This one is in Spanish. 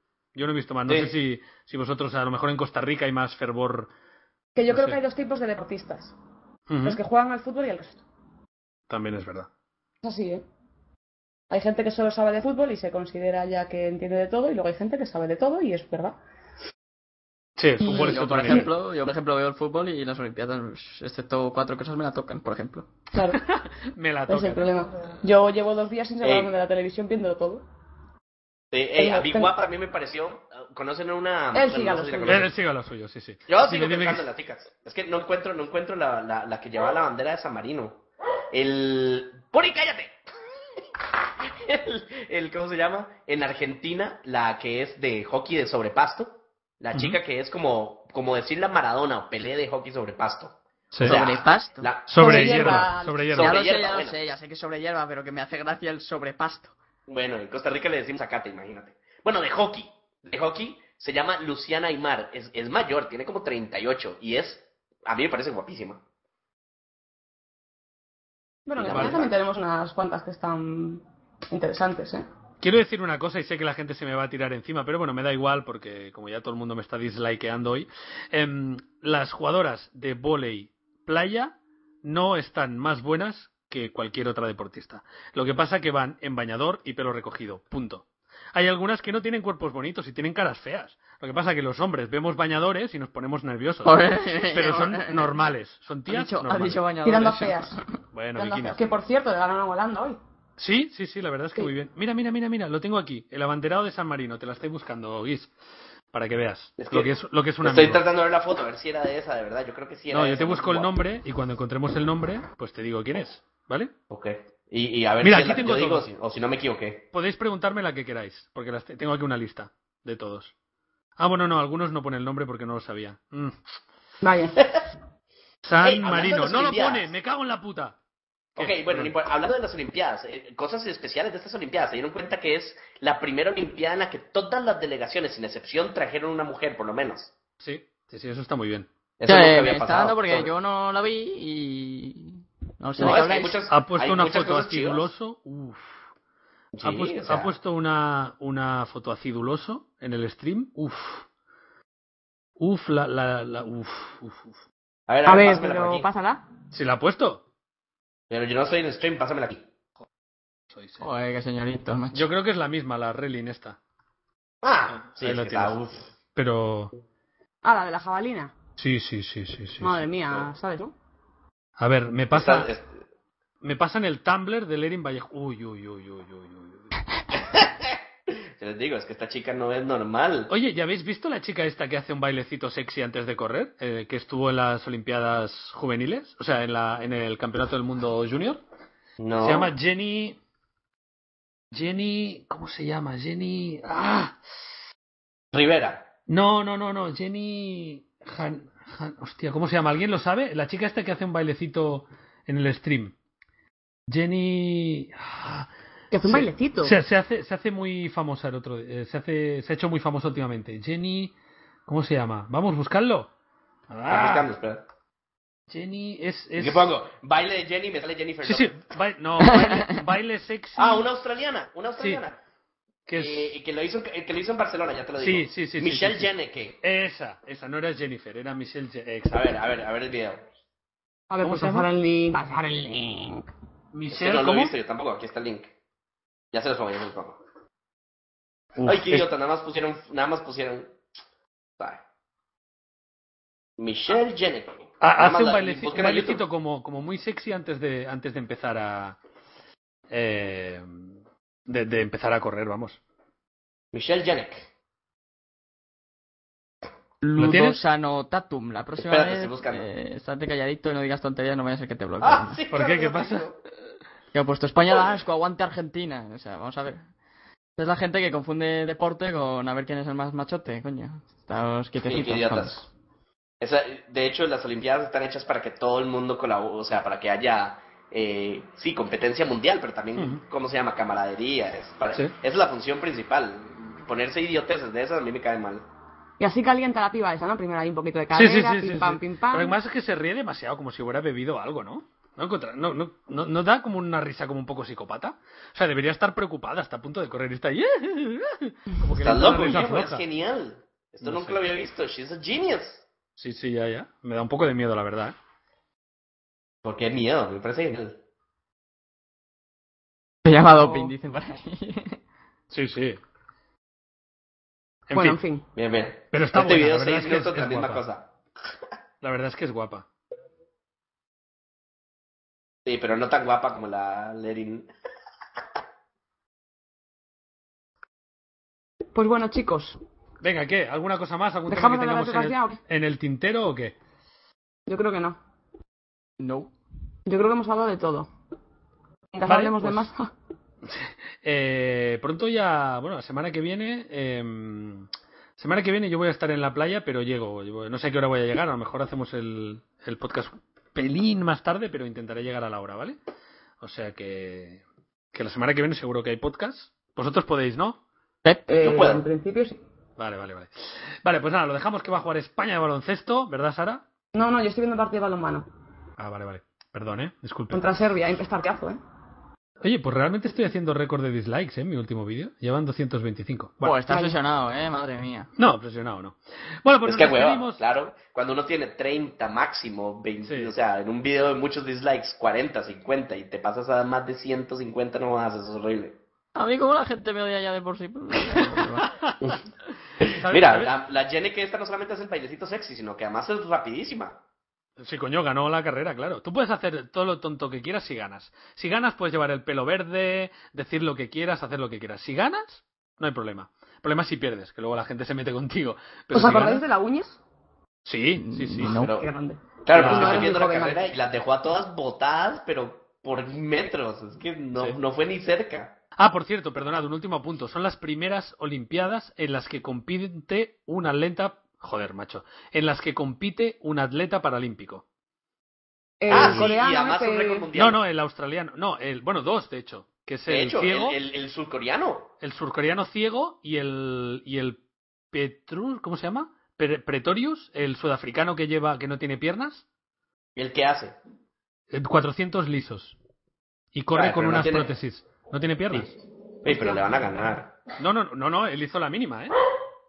yo no he visto más. No Sí. sé si, si vosotros, a lo mejor en Costa Rica hay más fervor. Que yo No creo sé. que hay dos tipos de deportistas. Ujú. Los que juegan al fútbol y el resto. También es verdad. Es así, ¿eh? Hay gente que solo sabe de fútbol y se considera ya que entiende de todo, y luego hay gente que sabe de todo y es verdad. Sí, el fútbol es Yo, otro por nivel. ejemplo, yo, por ejemplo, veo el fútbol y las Olimpiadas, excepto cuatro cosas, me la tocan, por ejemplo. Claro, ese Me la es el toca. problema. Yo llevo dos días sin Sí. separarme de la televisión viéndolo todo. Sí, ey, a mí Tengo- guapa también me pareció. uh, ¿Conocen una.? Él siga los no sé si la suyos. conocen. Él sigue lo suyo, sí, sí. Yo Sí, sigo dime que- pensando en las chicas. Es que no encuentro, no encuentro la, la, la que llevaba la bandera de San Marino. El. ¡Puri, cállate! El, el- ¿Cómo se llama? En Argentina, la que es de hockey de sobre pasto. La chica que es como, como decir la Maradona o Pelé de hockey sobre pasto. Sí. O sea, Sobre pasto. la- Sobre Sobre hierba, hierba. sobre Ya hierba. lo Sobre sé, hierba, ya lo bueno. sé, ya sé que sobre hierba, pero que me hace gracia el sobrepasto. Bueno, en Costa Rica le decimos acate, imagínate. Bueno, de hockey. De hockey se llama Luciana Aymar. Es, es mayor, tiene como 38 y es. A mí me parece guapísima. Bueno, en Vale, España vale. también tenemos unas cuantas que están interesantes, ¿eh? Quiero decir una cosa y sé que la gente se me va a tirar encima, pero bueno, me da igual porque como ya todo el mundo me está dislikeando hoy, em, las jugadoras de volei playa no están más buenas que cualquier otra deportista. Lo que pasa que van en bañador y pelo recogido, punto. Hay algunas que no tienen cuerpos bonitos y tienen caras feas. Lo que pasa que los hombres vemos bañadores y nos ponemos nerviosos. Pero son normales, son Ha tías dicho, ha normales. dicho bañador. Tirando a eso. feas. Bueno, Tirando a bikinis. feas. Que por cierto, le ganaron a Holanda hoy. Sí, sí, sí, la verdad es que Sí. muy bien. Mira, mira, mira, mira, lo tengo aquí. El abanderado de San Marino, te la estoy buscando, Guis, para que veas Es lo, que que es, lo que es un Estoy amigo. tratando de ver la foto, a ver si era de esa, de verdad. Yo creo que sí era No, de yo esa, te busco el guapa. nombre y cuando encontremos el nombre, pues te digo quién es, ¿vale? Ok. Y, y a ver Mira, si es aquí la que tengo yo digo todo. o si- o si no me equivoqué. Podéis preguntarme la que queráis, porque las te- tengo aquí una lista de todos. Ah, bueno, no, algunos no pone el nombre porque no lo sabía. Mm. Vaya. San Ey, Eh, hablando de Marino, las no lo Olimpiadas. pone, me cago en la puta. Ok, ¿Qué? bueno, Perdón. no importa. hablando de las Olimpiadas, eh, cosas especiales de estas Olimpiadas, se dieron cuenta que es la primera Olimpiada en la que todas las delegaciones, sin excepción, trajeron una mujer, por lo menos. Sí, sí, sí, eso está muy bien. Eso Sí, nunca me había eh, está pasado. dando porque yo no la vi y. No sé No, de qué es que hay habláis. muchas- Ha puesto Pues hay una muchas foto cosas así chivas. guloso. Uf. ha Sí, puesto, o sea, ha puesto una, una foto aciduloso en el stream. Uf. Uf, la, la, la- uf, uf, uf. A ver, A ver, pásamela por pero aquí. pásala. ¿Se la ha puesto? Pero yo no soy en stream, pásamela aquí. Joder, qué señorito, macho. Yo creo que es la misma, la Relin esta. Ah, sí, Ahí es lo que está, tienes. uf. Pero. Ah, la de la jabalina. Sí, sí, sí, sí, sí. Madre mía, ¿sabes? A ver, me pasa, Está- es- me pasan el Tumblr de Lerin Vallejo. Uy, uy, uy, uy, uy, uy. uy. te les digo, es que esta chica no es normal. Oye, ¿ya habéis visto la chica esta que hace un bailecito sexy antes de correr? Eh, que estuvo en las Olimpiadas Juveniles, o sea, en, la, en el Campeonato del Mundo Junior. No. Se llama Jenny. Jenny. ¿Cómo se llama? Jenny. ¡Ah! Rivera. No, no, no, no. Jenny. Han- Han- Hostia, ¿cómo se llama? ¿Alguien lo sabe? La chica esta que hace un bailecito en el stream. Jenny. ah, Que hace un Sí. bailecito. Se, se hace, se hace muy famosa el otro. eh, se, hace, se ha hecho muy famosa últimamente. Jenny. ¿Cómo se llama? Vamos, buscarlo. Ah, buscando, espera. Jenny es. es- ¿Qué pongo? Baile de Jenny, me sale Jennifer. Sí, sí. Lopez. bail- no, baile, baile sexy. Ah, una australiana, una australiana. que es- Eh, y que lo, hizo, en- que lo hizo en Barcelona, ya te lo Sí, digo. sí, sí, sí, Michelle sí, sí. Jeneke. Esa, esa no era Jennifer, era Michelle. Je- eh, A exacto. ver, a ver, a ver el video. A ver, ¿Cómo pues se llama? pasar el link. Pasar el link. Es que Michelle, no lo he ¿cómo? visto yo tampoco, aquí está el link. Ya se los pongo, ya se los pongo. Uf, Ay, qué es- idiota, nada más pusieron, nada más pusieron. Bye. Michelle Jeneke. ha- Nada más Ah, hace un la- bailecito, busquen en un bailecito YouTube. como, como muy sexy antes de, antes de empezar a. eh, de, de empezar a correr, vamos. Michelle Jeneke. ¿Lo tienes? Ludosano Tatum. La próxima Espérate, estoy vez. buscando. eh, estate calladito y no digas tonterías, no vaya a ser que te bloqueen. Ah, sí, ¿Por claro, qué? ¿Qué ya te pasa? digo. Que ha puesto España da asco, aguante Argentina. O sea, vamos a ver. Es la gente que confunde deporte con a ver quién es el más machote, coño. Estamos Sí, quietecitos. qué idiotas. vamos. Esa- de hecho, las Olimpiadas están hechas para que todo el mundo colabore, o sea, para que haya, eh, sí, competencia mundial, pero también, Ujú. ¿cómo se llama? Camaradería. Es, para- Sí. esa es la función principal. Ponerse idioteces de esas a mí me cae mal. Y así calienta la piba esa, ¿no? Primero hay un poquito de Sí, sí, cadera, sí, sí, pim pam, sí. pim Pero pam. además es que se ríe demasiado, como si hubiera bebido algo, ¿no? ¿No, encontra- no, no, no- no da como una risa como un poco psicópata? O sea, debería estar preocupada hasta a punto de correr y está ahí. Estás Como que le entra la loco, risa viejo, es floja. genial. Esto No nunca sé. lo había visto. She's a genius. Sí, sí, ya, ya. Me da un poco de miedo, la verdad. ¿eh? Porque es miedo, me parece genial. Se llama doping, dicen por ahí. Sí, sí. En Bueno, fin. en fin. Bien, bien. Pero está este buena, video la verdad seis es que es- minutos de la es misma guapa. cosa. La verdad es que es guapa. Sí, pero no tan guapa como la Lerin. Pues bueno, chicos. Venga, ¿qué? ¿Alguna cosa más? ¿Algún tema ¿Dejamos que de hablar tengamos de en el, las ya en el tintero o qué? Yo creo que no. No. Yo creo que hemos hablado de todo. Mientras Vale, hablemos de pues- más. Eh, pronto ya, bueno, la semana que viene, em, semana que viene yo voy a estar en la playa, pero llego, yo no sé a qué hora voy a llegar, a lo mejor hacemos el, el podcast un pelín más tarde, pero intentaré llegar a la hora, ¿vale? O sea que, que la semana que viene seguro que hay podcast. Vosotros podéis, ¿no? Pep, Eh, puedo. En principio sí. Vale, vale, vale. Vale, pues nada, lo dejamos que va a jugar España de baloncesto, ¿verdad, Sara? No, no, yo estoy viendo partido de balonmano. Ah, vale, vale. Perdón, ¿eh? Disculpe. Contra Serbia, hay estarteazo, ¿eh? Oye, pues realmente estoy haciendo récord de dislikes, ¿eh? En mi último vídeo. Llevan 225. Bueno, Pues estás vale. lesionado, eh, madre mía. No, presionado no. Bueno, pues es nos que hueva, despedimos. claro. Cuando uno tiene 30 máximo, 20, Sí. o sea, en un video de muchos dislikes, 40, 50, y te pasas a más de 150, no más, eso es horrible. A mí como la gente me odia ya de por sí. pues, ¿Sabes- Mira, sabes? la, la Jenny que esta no solamente hace el bailecito sexy, sino que además es rapidísima. Sí, coño, ganó la carrera, claro. Tú puedes hacer todo lo tonto que quieras si ganas. Si ganas, puedes llevar el pelo verde, decir lo que quieras, hacer lo que quieras. Si ganas, no hay problema. El problema es si pierdes, que luego la gente se mete contigo. Pero ¿Os si acordáis ganas- de la Uñes? Sí, sí, sí. No. Pero, Qué grande. claro, No, pero no, estoy no, viendo no, la no, carrera y las dejó a todas botadas, pero por metros. Es que no, Sí. no fue ni cerca. Ah, por cierto, perdonad, un último punto. Son las primeras Olimpiadas en las que compite un atleta. Joder, macho. En las que compite un atleta paralímpico. El ah, sí, y coreano este, además un ese- récord mundial. No, no, el australiano. No, el. Bueno, dos, de hecho. Que es De el hecho, ciego, el, el, el- el surcoreano. surcoreano ciego y el. Y el Petrus, ¿cómo se llama? Pre- Pretorius, el sudafricano que lleva, que no tiene piernas. ¿El que hace? eh, 400 lisos. Y corre Vale, con pero no unas tiene- prótesis. No tiene piernas. Ey, pero le van a ganar. No, no, no, no, él hizo la mínima, ¿eh?